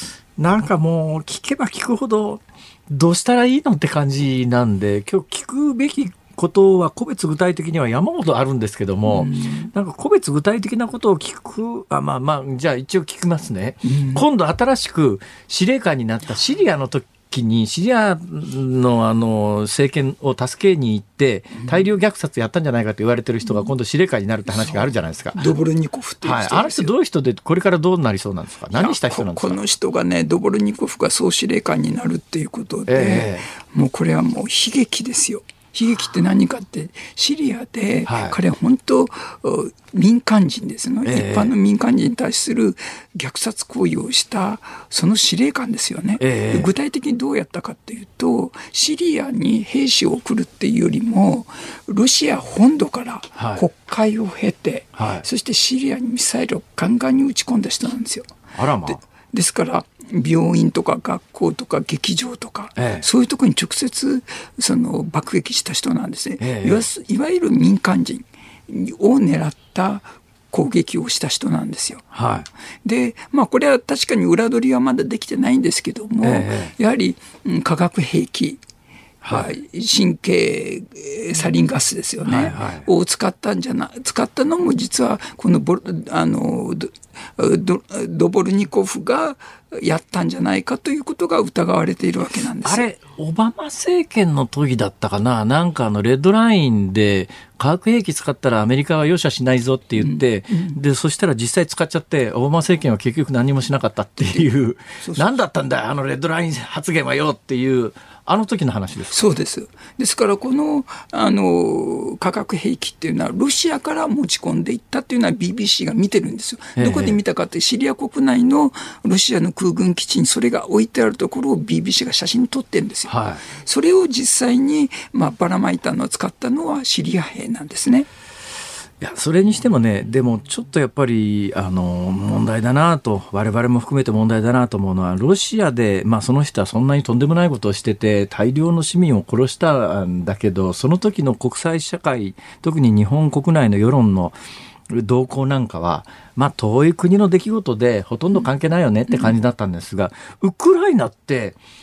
なんかもう聞けば聞くほどどうしたらいいのって感じなんで今日聞くべきことは個別具体的には山ほどあるんですけども、うん、なんか個別具体的なことを聞く、あまあまあ、じゃあ一応聞きますね。うん、今度新しく司令官になったシリアの時にシリアのあの政権を助けに行って大量虐殺やったんじゃないかと言われてる人が今度司令官になるって話があるじゃないですか。ドボルニコフっていう人、はい、あの人どういう人でこれからどうなりそうなんですか？何した人なんですか？この人がねドボルニコフが総司令官になるっていうことで、えー、もうこれはもう悲劇ですよ。悲劇って何かってシリアで彼は本当民間人ですね、えー、一般の民間人に対する虐殺行為をしたその司令官ですよね、えー、具体的にどうやったかっていうとシリアに兵士を送るっていうよりもロシア本土から国会を経て、はい、そしてシリアにミサイルをガンガンに撃ち込んだ人なんですよ。あらまですから病院とか学校とか劇場とか、ええ、そういうところに直接その爆撃した人なんですね、え、いわいわゆる民間人を狙った攻撃をした人なんですよ。はい、でまあこれは確かに裏取りはまだできてないんですけども、やはり、うん、化学兵器はい、神経サリンガスですよね、はいはい、を使ったんじゃな使ったのも実はこのボあのドドボルニコフがやったんじゃないかということが疑われているわけなんです。あれ、オバマ政権の時だったかな、なんかあのレッドラインで、化学兵器使ったらアメリカは容赦しないぞって言って、うんうん、でそしたら実際使っちゃって、オバマ政権は結局何もしなかったっていう、何だったんだよ、あのレッドライン発言はよっていう。あの時の話ですそうです。ですから、この、あの、化学兵器っていうのは、ロシアから持ち込んでいったっていうのは BBC が見てるんですよ。どこで見たかって、シリア国内のロシアの空軍基地にそれが置いてあるところを BBC が写真撮ってるんですよ。はい、それを実際に、まあ、ばらまいたのを使ったのはシリア兵なんですね。いやそれにしてもねでもちょっとやっぱりあの問題だなと我々も含めて問題だなと思うのはロシアで、まあ、その人はそんなにとんでもないことをしてて大量の市民を殺したんだけどその時の国際社会特に日本国内の世論の動向なんかは、まあ、遠い国の出来事でほとんど関係ないよねって感じだったんですが、ウクライナって